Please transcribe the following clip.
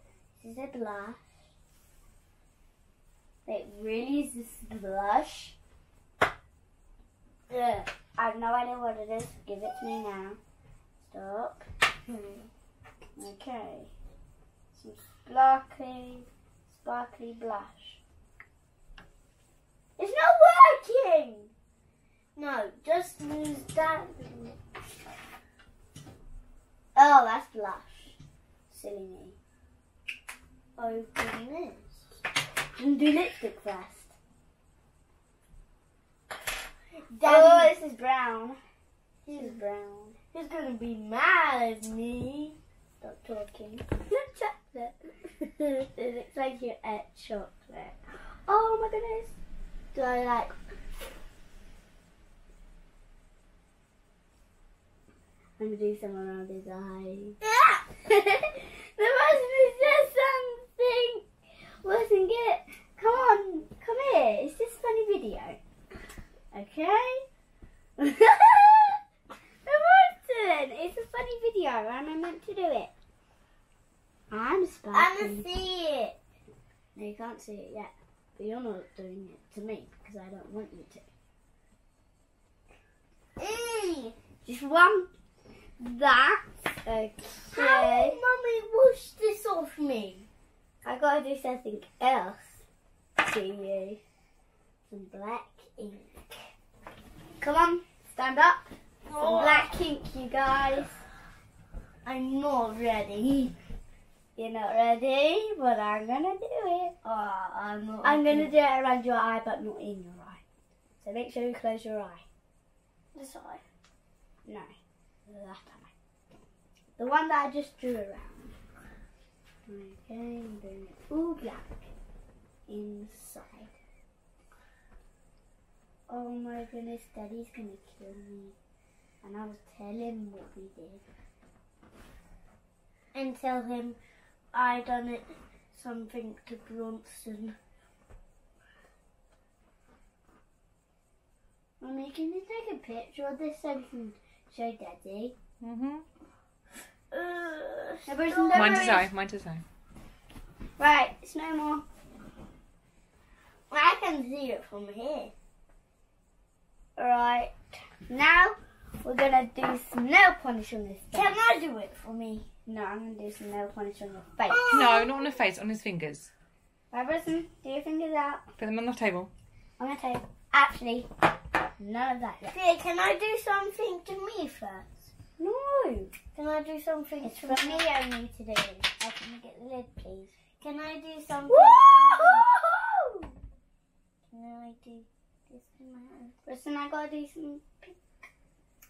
This is a blush. Wait, really is this blush? Ugh, I have no idea what it is. Give it to me now. Stop. Hmm. Okay. Some sparkly, sparkly blush. It's not working! No, just use that. Oh, that's blush. Silly me. Open this. And do lipstick first. oh, this is brown. This is brown. He's gonna be mad at me. Stop talking. Look, chocolate. it looks like you ate chocolate. Oh my goodness. Do I like? I'm gonna do some around his eyes. the person said something. Wasn't it? Come on, come here. It's just a funny video. Okay. It's a funny video, and I meant to do it. I'm I'm sparkling. gonna see it. No, you can't see it yet. But you're not doing it to me because I don't want you to. Mm. Just one. That. Okay. How, mummy, wash this off me? I gotta do something else to you. Some black ink. Come on, stand up. Some Oh, black ink, you guys. I'm not ready. You're not ready, but I'm gonna do it. Oh, I'm not. I'm gonna do it around your eye, but not in your eye. So make sure you close your eye. this eye. No, that eye. The one that I just drew around. Okay, I'm doing it all black inside. Oh my goodness, Daddy's gonna kill me. And I'll tell him what we did. And tell him I done it something to Bronson. Mommy, can you take a picture of this so we can show Daddy? Mm-hmm. Uh, No, but it's stop. no- Mine to worries. say, mine to say. Right, it's no more. I can see it from here. Right, now we're gonna do some nail polish on this. face. Can I do it for me? No, I'm gonna do some nail polish on your face. No, not on his face, on his fingers. Right, Bronson, do your fingers out. Put them on the table. On the gonna tell you. Actually, none of that yet. Theia, can I do something to me first? No, Can I do something it's to for me only to do. I can you get the lid, please. Can I do something? Woo! Can I do this in my hand? Bronson, I gotta do some pink.